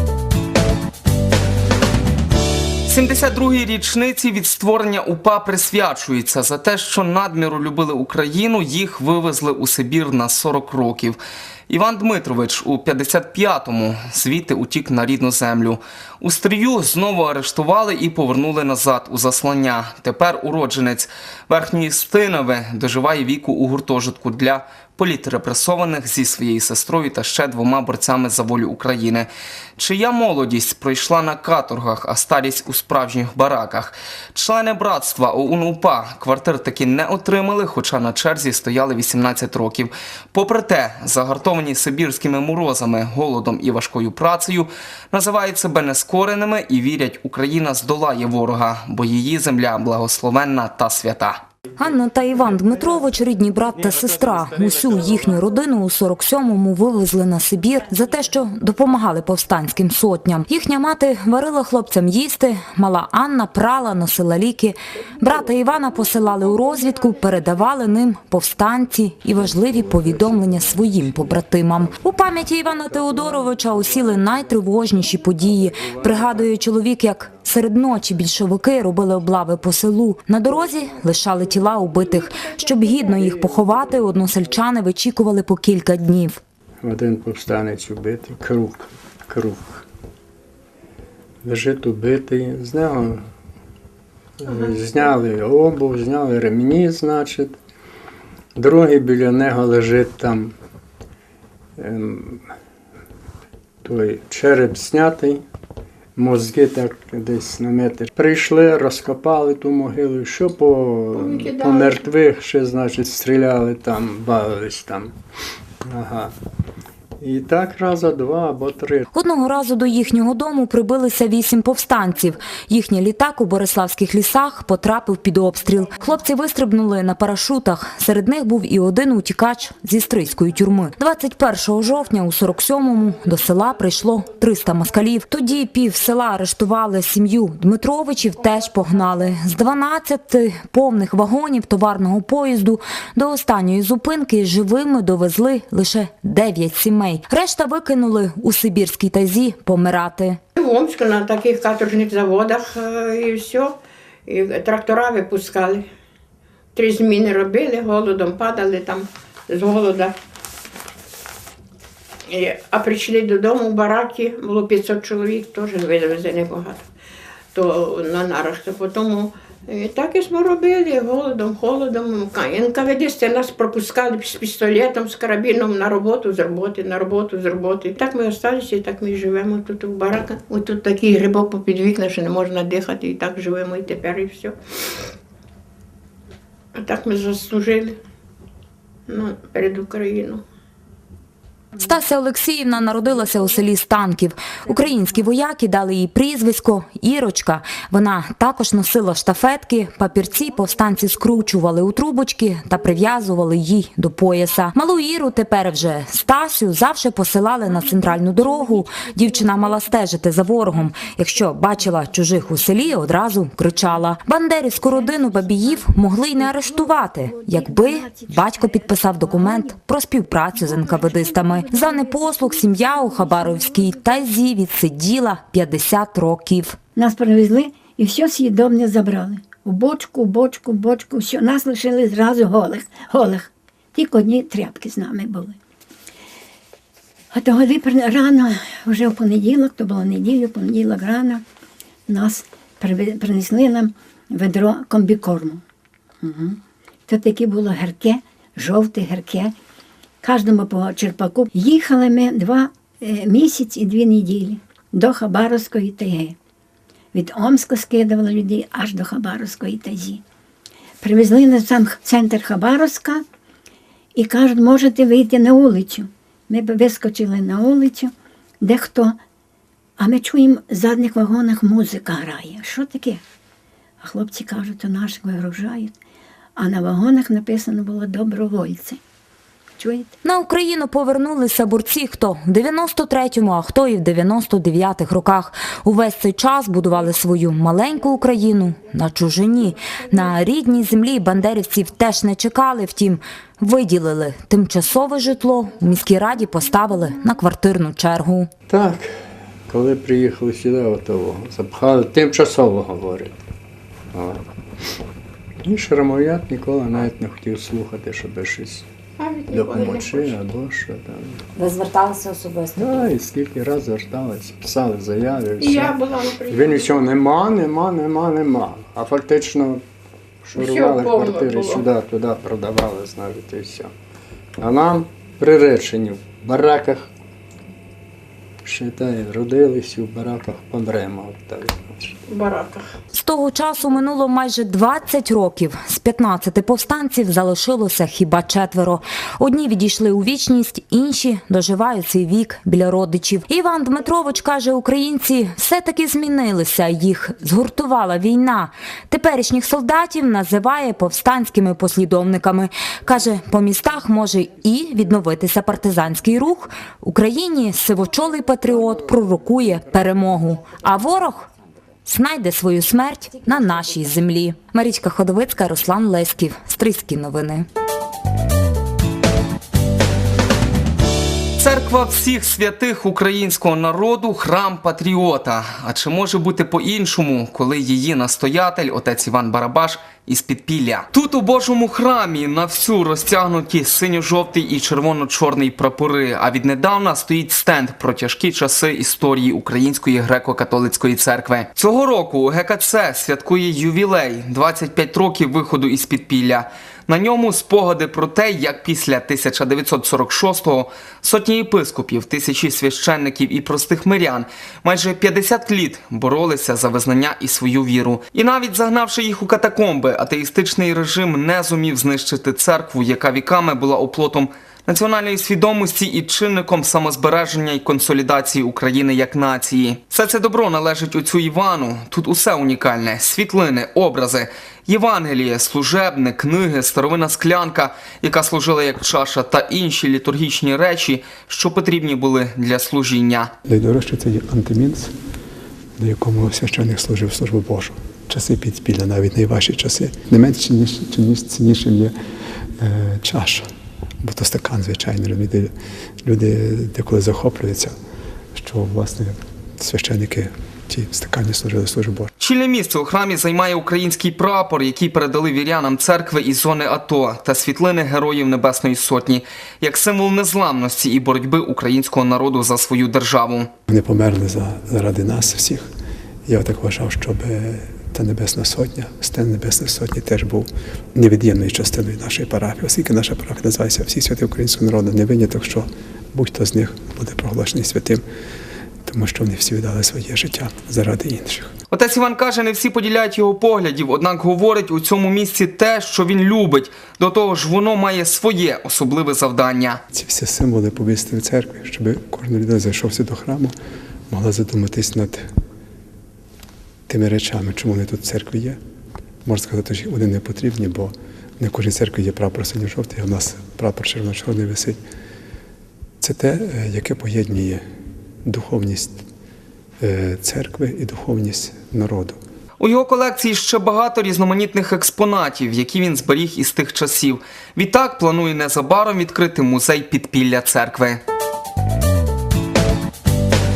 72-й річниці від створення УПА присвячується за те, що надміру любили Україну. Їх вивезли у Сибір на 40 років. Іван Дмитрович у 55-му звідти утік на рідну землю. У стрію знову арештували і повернули назад у заслання. Тепер уродженець верхньої Стинови доживає віку у гуртожитку для політрепресованих зі своєю сестрою та ще двома борцями за волю України. Чия молодість пройшла на каторгах, а старість у справжніх бараках. Члени братства ОУН-УПА квартир таки не отримали, хоча на черзі стояли 18 років. Попри те, загартовані сибірськими морозами, голодом і важкою працею, називають себе нескореними і вірять, Україна здолає ворога, бо її земля благословенна та свята. Анна та Іван Дмитрович, рідні брат та сестра. Усю їхню родину у 47-му вивезли на Сибір за те, що допомагали повстанським сотням. Їхня мати варила хлопцям їсти, мала Анна прала, носила ліки. Брата Івана посилали у розвідку, передавали ним повстанці і важливі повідомлення своїм побратимам. У пам'яті Івана Теодоровича усіли найтривожніші події. Пригадує чоловік, як Серед ночі більшовики робили облави по селу. На дорозі лишали тіла убитих. Щоб гідно їх поховати, односельчани вичікували по кілька днів. Один повстанець убитий, круг, круг. Лежить убитий, з нього зняли обув, зняли ремні, значить. Другий біля нього лежить там ем, той череп знятий, мозги так десь на метр. Прийшли, розкопали ту могилу, що по, по мертвих ще, значить, стріляли там, бавились там. Ага. І так раза два або три. Одного разу до їхнього дому прибилися вісім повстанців. Їхній літак у Бориславських лісах потрапив під обстріл. Хлопці вистрибнули на парашутах. Серед них був і один утікач зі стрийської тюрми. 21 жовтня у 47-му до села прийшло 300 москалів. Тоді пів села арештували сім'ю Дмитровичів, теж погнали. З 12 повних вагонів товарного поїзду до останньої зупинки живими довезли лише 9 сімей. Решта викинули у Сибірській тазі помирати. В Омску на таких каторжних заводах е, і все. І трактора випускали. Три зміни робили, голодом падали там з голода. А прийшли додому в бараки, було 500 чоловік, теж вивезли небагато. То на нарах. Потім і так і ми робили, голодом, холодом. НКВДсти нас пропускали з пістолетом, з карабіном на роботу, з роботи, на роботу, з роботи. І Так ми залишилися, і так ми живемо тут у бараках. Ось тут такий грибок попід вікна, що не можна дихати, і так живемо і тепер, і все. А так ми заслужили ну, перед Україною. Стася Олексіївна народилася у селі Станків. Українські вояки дали їй прізвисько Ірочка. Вона також носила штафетки, папірці повстанці скручували у трубочки та прив'язували їй до пояса. Малу Іру тепер вже Стасю завжди посилали на центральну дорогу. Дівчина мала стежити за ворогом. Якщо бачила чужих у селі, одразу кричала. Бандерівську родину бабіїв могли й не арештувати, якби батько підписав документ про співпрацю з НКВДистами. За непослух сім'я у Хабаровській тазі відсиділа 50 років. Нас привезли і все з'їдобне забрали. У бочку, у бочку, бочку, все. Нас лишили зразу голих. голих. Тільки одні тряпки з нами були. А тоді рано, вже в понеділок, то було неділю, понеділок рано, нас принесли нам ведро комбікорму. Угу. То таке було гірке, жовте гірке. Кожному по черпаку. Їхали ми два е, місяці і дві неділі до Хабаровської тайги. Від Омска скидували людей аж до Хабаровської тазі. Привезли нас в сам центр Хабаровська і кажуть, можете вийти на вулицю. Ми вискочили на вулицю, де хто. А ми чуємо в задніх вагонах музика грає. Що таке? А хлопці кажуть, то наших вигружають. А на вагонах написано було добровольці. Чуєте? На Україну повернулися борці, хто в 93-му, а хто і в 99-х роках. Увесь цей час будували свою маленьку Україну на чужині. На рідній землі бандерівців теж не чекали, втім, виділили тимчасове житло, у міській раді поставили на квартирну чергу. Так, коли приїхали сюди, отого, запхали, тимчасово говорить. От. І Шрамов'ят ніколи навіть не хотів слухати, щоб щось Допомогти або що там. Ви зверталися особисто? Да, і скільки разів звертались, писали заяви. І я Все. була на Він прийомі. нічого нема, нема, нема, нема. А фактично шурували повно квартири було. сюди, туди продавали, знаєте, і все. А нам приречені в бараках. Считай, родились і в бараках помремо. от Так, бараках. З того часу минуло майже 20 років. З 15 повстанців залишилося хіба четверо. Одні відійшли у вічність, інші доживають свій вік біля родичів. Іван Дмитрович каже, українці все-таки змінилися. Їх згуртувала війна. Теперішніх солдатів називає повстанськими послідовниками. Каже, по містах може і відновитися партизанський рух. Україні сивочолий патріот пророкує перемогу. А ворог знайде свою смерть на нашій землі. Марічка Ходовицька, Руслан Леськів. Стрийські новини. Церква всіх святих українського народу храм патріота. А чи може бути по-іншому, коли її настоятель, отець Іван Барабаш, із підпілля? Тут у Божому храмі на всю розтягнуті синьо-жовтий і червоно-чорний прапори. А віднедавна стоїть стенд про тяжкі часи історії Української греко-католицької церкви. Цього року ГКЦ святкує ювілей 25 років виходу із підпілля. На ньому спогади про те, як після 1946-го сотні єпископів, тисячі священників і простих мирян майже 50 літ боролися за визнання і свою віру. І навіть загнавши їх у катакомби, атеїстичний режим не зумів знищити церкву, яка віками була оплотом національної свідомості і чинником самозбереження і консолідації України як нації. Все це добро належить отцю Івану. Тут усе унікальне: світлини, образи, Євангеліє, служебне, книги, старовина склянка, яка служила як чаша, та інші літургічні речі, що потрібні були для служіння. Найдорожче це є антимінц, до якому священник служив службу Божу. Часи підпілля, навіть найважчі часи. Не менш цінніш- ціннішим є е, чаша, бо то стакан, звичайно. Люди, люди деколи захоплюються, що власне священники в тій стакані служили службу Божу. Чільне місце у храмі займає український прапор, який передали вірянам церкви із зони АТО та світлини Героїв Небесної Сотні, як символ незламності і боротьби українського народу за свою державу. Вони померли за, заради нас всіх. Я так вважав, щоб та Небесна Сотня, стен Небесної Сотні теж був невід'ємною частиною нашої парафії, оскільки наша парафія називається всі святи українського народу, не виняток, що будь-хто з них буде проголошений святим, тому що вони всі віддали своє життя заради інших. Отець Іван каже, не всі поділяють його поглядів, однак говорить у цьому місці те, що він любить. До того ж, воно має своє особливе завдання. Ці всі символи повісити в церкві, щоб кожна людина, зайшовся до храму, могла задуматись над тими речами, чому вони тут в церкві є. Можна сказати, що вони не потрібні, бо не в кожній церкві є прапор синьо-жовтий, а в нас прапор червоно-чорний висить. Це те, е, яке поєднує духовність е, церкви і духовність народу. У його колекції ще багато різноманітних експонатів, які він зберіг із тих часів. Відтак планує незабаром відкрити музей підпілля церкви.